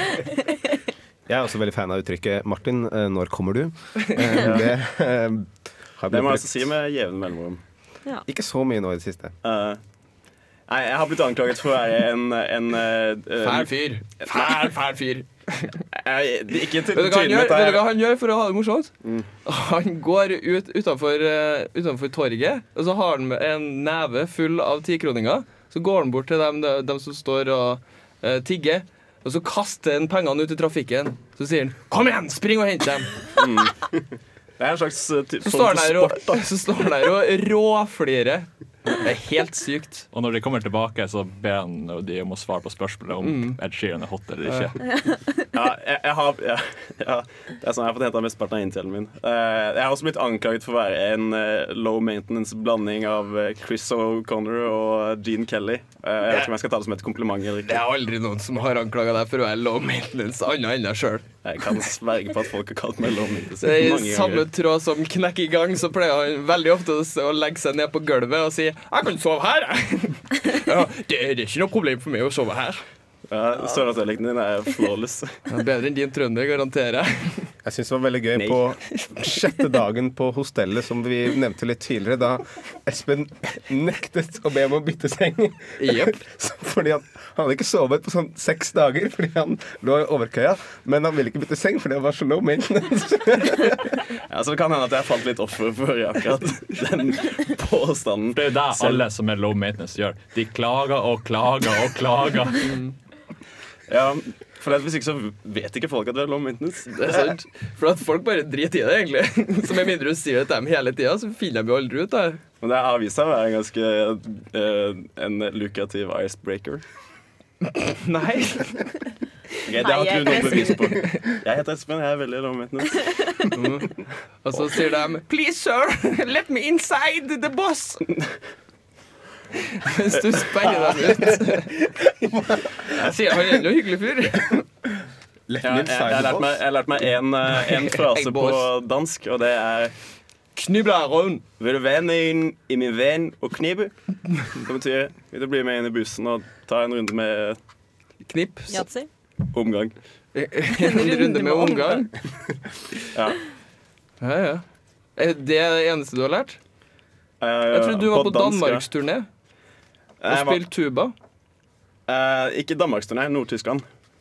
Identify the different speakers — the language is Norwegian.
Speaker 1: Jeg er også veldig fan av uttrykket 'Martin, eh, når kommer du?' Eh, Det eh, har
Speaker 2: Det
Speaker 1: blitt
Speaker 2: må jeg
Speaker 1: brukt
Speaker 2: altså si med jevne mellomrom.
Speaker 1: ikke så mye nå i det siste.
Speaker 2: Eh, nei, jeg har blitt anklaget for å være en, en eh,
Speaker 3: Fæl fyr. Fæl, fæl fyr.
Speaker 2: Nei, det er ikke til
Speaker 3: Vet du hva han gjør,
Speaker 2: tydelighet
Speaker 3: Vet du hva
Speaker 2: her. Mm.
Speaker 3: han gjør for å ha det morsomt? Han går ut utenfor, eh, utenfor torget, og så har han med en neve full av tikroninger. Så går han bort til dem, dem som står og eh, tigger, og så kaster han pengene ut i trafikken. Så sier han 'Kom igjen, spring og hent dem'.
Speaker 2: Det er en slags eh, ty-
Speaker 3: Så
Speaker 2: form for
Speaker 3: står han der
Speaker 2: sport.
Speaker 3: og, så står han der og råflirer. Det er helt sykt.
Speaker 4: Og når de kommer tilbake, så ber han de om å svare på spørsmålet om Ed Sheeran er hot eller ikke.
Speaker 2: Ja, jeg, jeg har, ja, ja, det er sånn jeg har fått henta mesteparten av inntelen min. Eh, jeg har også blitt anklaget for å være en eh, low maintenance-blanding av eh, Chris O'Connor og Gene Kelly. Eh, jeg vet ikke om jeg skal ta det som et kompliment eller
Speaker 3: Det
Speaker 2: ikke.
Speaker 3: er aldri noen som har anklaga deg for å være low maintenance, annet enn deg sjøl.
Speaker 2: Jeg kan sverge på at folk har kalt meg low maintenance
Speaker 3: Så I
Speaker 2: mange
Speaker 3: samme
Speaker 2: ganger.
Speaker 3: tråd som knekk i gang, så pleier han veldig ofte å s- å legge seg ned på gulvet og si 'Jeg kan sove her, jeg'. ja, det, det er ikke noe problem for meg å sove her.
Speaker 2: Ja, Sørlandsdialekten din er flawless.
Speaker 3: Ja, bedre enn din trønder, garanterer jeg.
Speaker 1: Jeg syns det var veldig gøy
Speaker 2: Nei.
Speaker 1: på sjette dagen på hostellet, som vi nevnte litt tidligere, da Espen nektet å be om å bytte seng.
Speaker 3: Jepp.
Speaker 1: Fordi han, han hadde ikke sovet på sånn seks dager fordi han lå i overkøya. Men han ville ikke bytte seng fordi han var så low maintenance.
Speaker 2: Ja, så det kan hende at jeg falt litt offer for akkurat den påstanden.
Speaker 4: Det er jo det alle som er low maintenance, gjør. De klager og klager og klager.
Speaker 2: Ja, for at Hvis ikke så vet ikke folk at vi er low maintenance.
Speaker 3: Det er sant. For at folk bare driter i det, egentlig. Så med mindre du sier det til dem hele tida, så finner de jo aldri ut av det.
Speaker 2: Men det har vist seg å være en ganske eh, en lukrativ icebreaker.
Speaker 3: Nei.
Speaker 2: Ok, det har
Speaker 5: Nei,
Speaker 2: ikke
Speaker 5: jeg
Speaker 2: du noe
Speaker 5: er
Speaker 2: bevis på. Jeg heter Espen, jeg er veldig lovmedviten.
Speaker 3: Og så sier de 'Please, sir, let me inside the boss'. Mens du sperrer dem ut. Jeg sier han er en hyggelig fyr.
Speaker 1: Let
Speaker 2: Jeg,
Speaker 1: me
Speaker 2: jeg, jeg har lært meg- jeg har lært meg en, eh, en frase
Speaker 3: Egg
Speaker 2: på
Speaker 3: boss.
Speaker 2: dansk, og det er
Speaker 3: Knublaron.
Speaker 2: Vil du være med inn i min venn og knibe? Det betyr vil du bli med inn i bussen og ta en runde med
Speaker 3: Knipp.
Speaker 5: Yatzy.
Speaker 2: omgang.
Speaker 3: En runde med omgang.
Speaker 2: Ja.
Speaker 3: Ja, ja. Er det det eneste du har lært?
Speaker 2: Eh,
Speaker 3: Jeg trodde du var på
Speaker 2: dansk, ja.
Speaker 3: danmarksturné og
Speaker 2: Jeg var-
Speaker 3: spilte tuba.
Speaker 2: eh, Ikke danmarksturné, Nord-Tyskland.